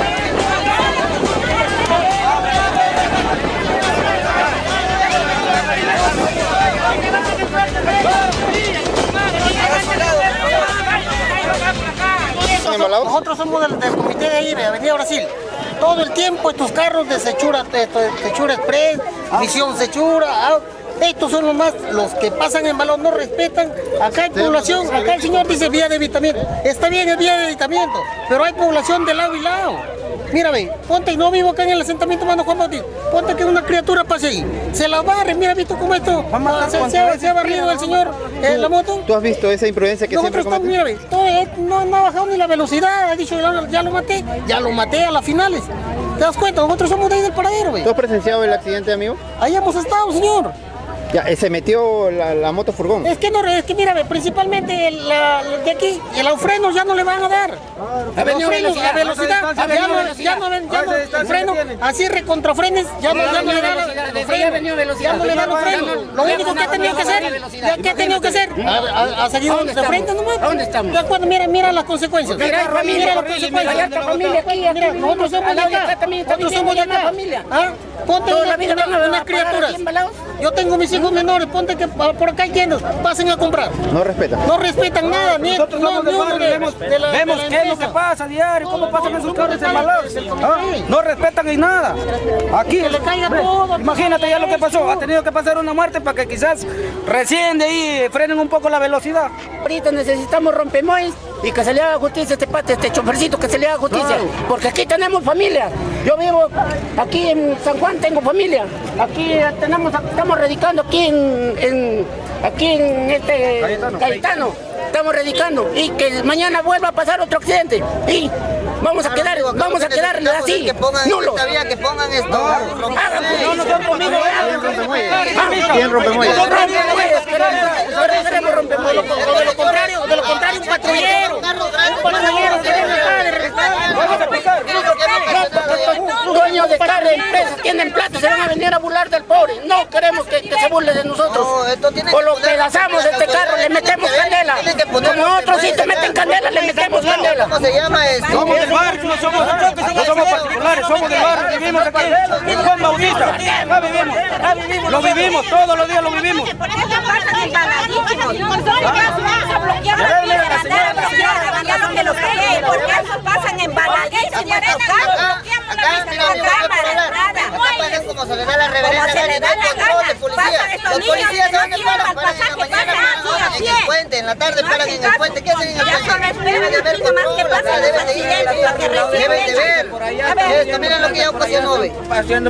Somos del, del comité de ahí, de Avenida Brasil. Todo el tiempo estos carros de Sechura, de, de Sechura Express, Visión Sechura, ah, estos son los más, los que pasan en balón, no respetan. Acá hay población, acá el señor dice vía de evitamiento. Está bien, es vía de evitamiento, pero hay población de lado y lado. Mírame, ponte, no vivo acá en el asentamiento Mano Juan Bautista. Ponte que una criatura pase ahí. Se la barre, mira, visto cómo esto. ah, Se, se ha, se ha barrido el señor eh, la moto. ¿Tú has visto esa imprudencia que Nosotros siempre estamos, comete? mira, ve, todo, eh, no, no ha bajado ni la velocidad, ha dicho ya, ya lo maté, ya lo maté a las finales. ¿Te das cuenta? Nosotros somos de ahí del paradero, güey. ¿Tú has presenciado el accidente, amigo? Ahí hemos estado, señor. Ya, eh, se metió la, la moto furgón. Es que no, es que mira, principalmente el, la- de aquí, y los frenos ya no le van a dar. Los frenos, la velocidad, ya no, ya no, ven- ya no, el freno, así recontrafrenes, ya no, ya no le da la- los frenos, ya no le da los frenos. Lo único que ha tenido que hacer, ya, ¿qué ha tenido que hacer? Ha, ha- ha seguido de frente nomás. ¿Dónde estamos? Ya cuando, mira, mira las consecuencias. Mira, mira las consecuencias. Mira, nosotros somos de acá, nosotros somos de acá. ¿Ah? Ponte una. Yo tengo mis hijos menores, ponte que por acá hay tiendas, pasen a comprar. No respeta. No respetan nada, ni, no, ni uno de, de la, Vemos de la qué es lo que pasa diario, cómo pasan esos carros embalados. Ah, No respetan ni nada. Aquí, Que le caiga ve, todo, imagínate ya lo que pasó. Ha tenido que pasar una muerte para que quizás recién de ahí frenen un poco la velocidad. Ahorita necesitamos rompemois y que se le haga justicia a este pate, este chofercito, que se le haga justicia. Porque aquí tenemos familia. Yo vivo aquí en San Juan, tengo familia. Aquí tenemos, estamos radicando aquí en, en- aquí en este Cayetano. Estamos radicando y que mañana vuelva a pasar otro accidente. Y vamos a quedar, vamos a quedar así, nulos. que pongan esto. Justicia. ¿Quién rompe muelles? Nosotros rompemuelles nosotros queremos rompemuelles. De lo contrario, de lo contrario, un patrullero. Un patrullero que acá de Los dueños de cada empresa tienen plata, se van a venir a burlar del pobre. No queremos que, que se burle de nosotros. No, esto tiene o que lo pedazamos este carro, le metemos que- candela. que Como otros rompemuelles. sitios meten candela, le metemos candela. ¿Cómo se llama esto? No somos, somos particulares, somos del barrio, vivimos aquí en Juan Bautista. Vivimos, lo vivimos, todos los días lo vivimos. ¿Por no pasan como se le da la. Pasan estos niños que no en la pasar, que mañana, pasan paran aquí a en pie. el puente, en la tarde paran hacen en el puente. ¿Qué hacen en el puente? de acá los deben de ir, deben de ver. ver, Esto, mira lo que ya ocasionó, ve. Para